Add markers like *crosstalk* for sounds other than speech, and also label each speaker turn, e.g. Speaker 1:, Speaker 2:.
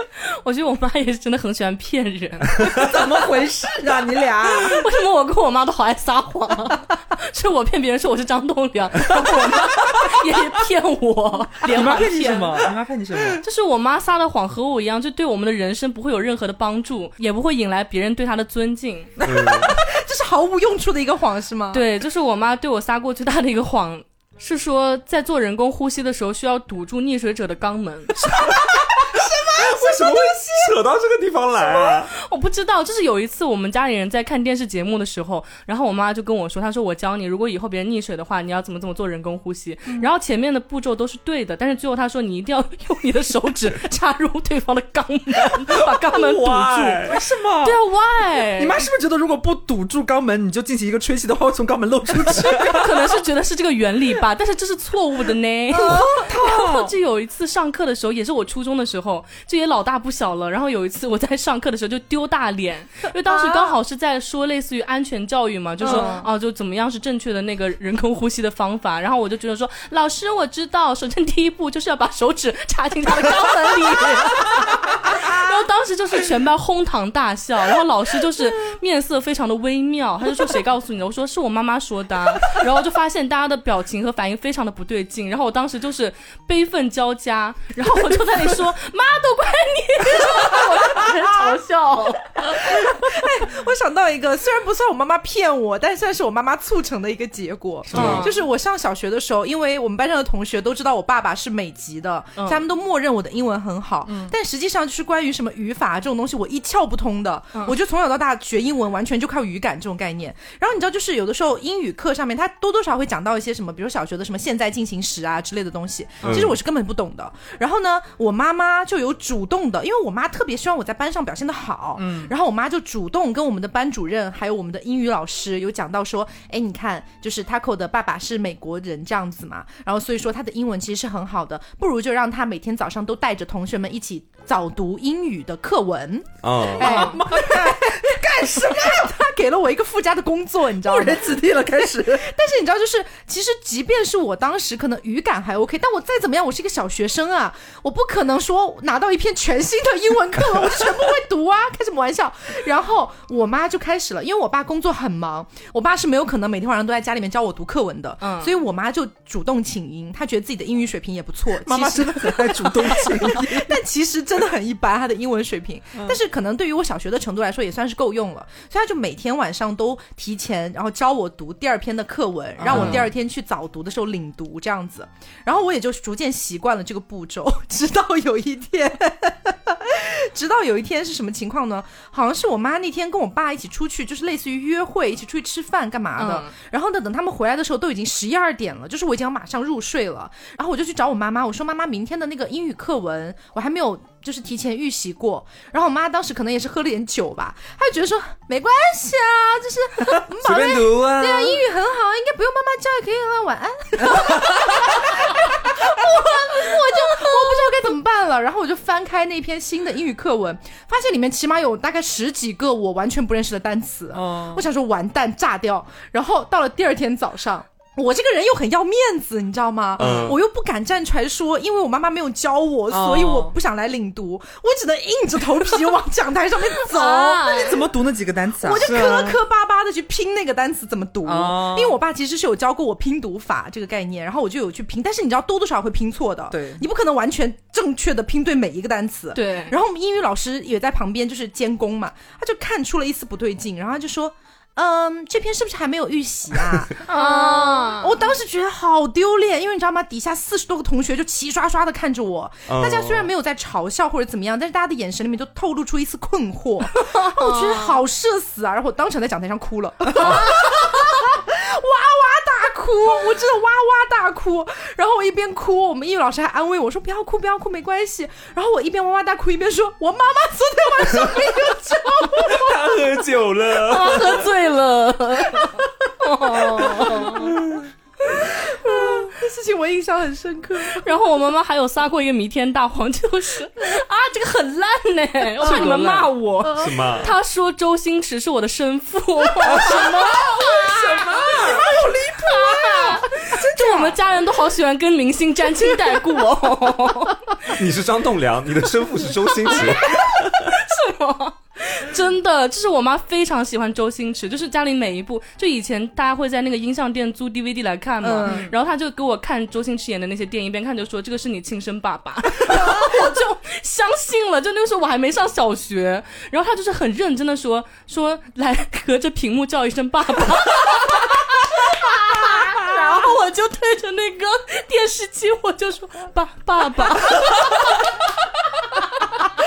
Speaker 1: 我觉得我妈也是真的很喜欢骗人。*laughs*
Speaker 2: 怎么回事啊？*laughs* 你俩？
Speaker 1: 为什么我跟我妈都好爱撒谎、啊？是我骗别人说我是张栋梁，然后我妈也骗我，
Speaker 2: 你
Speaker 1: 连
Speaker 2: 骗你什？么？你妈骗你什么？
Speaker 1: 就是我妈撒的谎和我一样，就对我们的人生不会有任何的帮助，也不会引来别人对她的尊敬。
Speaker 3: 这是毫无用处的一个谎是吗？，
Speaker 1: 对，就是我妈对我撒过最大的一个谎，是说在做人工呼吸的时候需要堵住溺水者的肛门。*laughs*
Speaker 4: 为什么会扯到这个地方来啊？
Speaker 1: 我不知道，就是有一次我们家里人在看电视节目的时候，然后我妈就跟我说，她说我教你，如果以后别人溺水的话，你要怎么怎么做人工呼吸。然后前面的步骤都是对的，但是最后她说你一定要用你的手指插入对方的肛门，把肛门堵住。*laughs*
Speaker 2: 为什么？
Speaker 1: 对啊，why？
Speaker 2: 你妈是不是觉得如果不堵住肛门，你就进行一个吹气的话，会从肛门漏出去？*laughs*
Speaker 1: 可能是觉得是这个原理吧，但是这是错误的呢。然后就有一次上课的时候，也是我初中的时候，就也老大不小了。然后有一次我在上课的时候就丢大脸，*laughs* 因为当时刚好是在说类似于安全教育嘛，就说
Speaker 3: 嗯
Speaker 1: 啊，就怎么样是正确的那个人工呼吸的方法。然后我就觉得说，老师我知道，首先第一步就是要把手指插进他的肛门里。*laughs* 然后当时就是全班哄堂大笑，然后老师就是面色非常的微妙，他就说谁告诉你的？我说是我妈妈说的啊、然后就发现大家的表情和反应非常的不对劲，然后我当时就是悲愤交加，然后我就在那里说 *laughs* 妈都怪你，我就被人嘲笑。
Speaker 3: 哎我想到一个，虽然不算我妈妈骗我，但算是我妈妈促成的一个结果。
Speaker 1: 么
Speaker 3: 就是我上小学的时候，因为我们班上的同学都知道我爸爸是美籍的，
Speaker 1: 嗯
Speaker 3: 他们都默认我的英文很好。但实际上就是关于什么语法这种东西，我一窍不通的。我就从小到大学英文，完全就靠语感这种概念。然后你知道，就是有的时候英语课上面，他多多少少会讲到一些什么，比如小学的什么现在进行时啊之类的东西，其实我是根本不懂的。然后呢，我妈妈就有主动的，因为我妈特别希望我在班上表现的好，嗯，然后我妈就主动跟我们的班主任还有我们的英语老师有讲到说，哎，你看，就是 Taco 的爸爸是美国人这样子嘛，然后所以说他的英文其实是很好的，不如就让他每天早上都带着同学们一起早读英语的课文，
Speaker 4: 哦，
Speaker 3: 哎，干什么？他给了我一个附加的工作，你知道吗？
Speaker 2: 误人子弟了，开始。*laughs*
Speaker 3: 但是你知道，就是其实即便是我当时可能语感还 OK，但我再怎么样，我是一个小学生啊，我不可能说拿到一篇全新的英文课文，我就全部会读啊，开什么玩笑？然后我妈就开始了，因为我爸工作很忙，我爸是没有可能每天晚上都在家里面教我读课文的，
Speaker 1: 嗯
Speaker 3: 所以我妈就主动请缨，她觉得自己的英语水平也不错，*laughs*
Speaker 2: 妈妈真的很爱主动请缨。
Speaker 3: 但其实真的很一般，她的英文水平。但是可能对于我小学的程度来说，也算是够用了。所以她就每天晚上都提前，然后教我读第二篇的课文，让我第二天去早读的时候领读这样子。然后我也就逐渐习惯了这个步骤，*laughs* 直到有一天，*laughs* 直到有一天是什么情况呢？好像是我妈那天跟我爸一起出去，就是类似于约会，一起出去吃饭干嘛的。
Speaker 1: 嗯
Speaker 3: 然后呢，等他们回来的时候都已经十一二点了，就是我已经要马上入睡了。然后我就去找我妈妈，我说妈妈，明天的那个英语课文我还没有。就是提前预习过，然后我妈当时可能也是喝了点酒吧，她就觉得说没关系啊，就是
Speaker 4: 宝贝。
Speaker 3: 对啊，英语很好，应该不用妈妈教也可以了，晚安。*laughs* 我我就我不知道该怎么办了，然后我就翻开那篇新的英语课文，发现里面起码有大概十几个我完全不认识的单词。
Speaker 2: 哦
Speaker 3: 我想说完蛋炸掉，然后到了第二天早上。我这个人又很要面子，你知道吗？
Speaker 4: 嗯
Speaker 3: 我又不敢站出来说，因为我妈妈没有教我，所以我不想来领读，我只能硬着头皮往讲台上面走。*laughs*
Speaker 1: 啊
Speaker 2: 你怎么读那几个单词啊
Speaker 3: 我？就磕磕巴巴的去拼那个单词怎么读，
Speaker 2: 哦
Speaker 3: 因为我爸其实是有教过我拼读法这个概念，然后我就有去拼，但是你知道多多少少会拼错的，
Speaker 2: 对
Speaker 3: 你不可能完全正确的拼对每一个单词，。
Speaker 1: 对，
Speaker 3: 然后我们英语老师也在旁边就是监工嘛，他就看出了一丝不对劲，然后他就说。嗯，这篇是不是还没有预习啊？
Speaker 1: 啊，*laughs*
Speaker 3: 我当时觉得好丢脸，因为你知道吗？底下四十多个同学就齐刷刷的看着我，
Speaker 4: 哦
Speaker 3: 大家虽然没有在嘲笑或者怎么样，但是大家的眼神里面都透露出一丝困惑。*laughs* 我觉得好社死啊！然后我当场在讲台上哭了，*laughs* 哭，我真的哇哇大哭。然后我一边哭，我们英语老师还安慰我说：“不要哭，不要哭，没关系。”然后我一边哇哇大哭，一边说：“我妈妈昨天晚上没有找我。*laughs* ”
Speaker 4: 她喝酒了，*laughs*
Speaker 1: 她喝醉了。*laughs*
Speaker 3: 这事情我印象很深刻。
Speaker 1: 然后我妈妈还有撒过一个弥天大谎，就是 *laughs* 啊，这个很烂呢，我怕你们骂我。
Speaker 4: 什么？
Speaker 1: 她说周星驰是我的生父，什么？什么？你妈好离谱啊！就我们家人都好喜欢跟明星沾亲带故哦。*laughs*
Speaker 4: 你是张栋梁，你的生父是周星驰。*laughs* *laughs*
Speaker 1: 真的，就是我妈非常喜欢周星驰，就是家里每一部，就以前大家会在那个音像店租 DVD 来看嘛，
Speaker 3: 嗯。
Speaker 1: 然后她就给我看周星驰演的那些电影，一边看就说这个是你亲生爸爸，然 *laughs* 后我就相信了，就那个时候我还没上小学，然后她就是很认真的说说来隔着屏幕叫一声爸爸。然后我就对着那个电视机，我就说爸爸爸，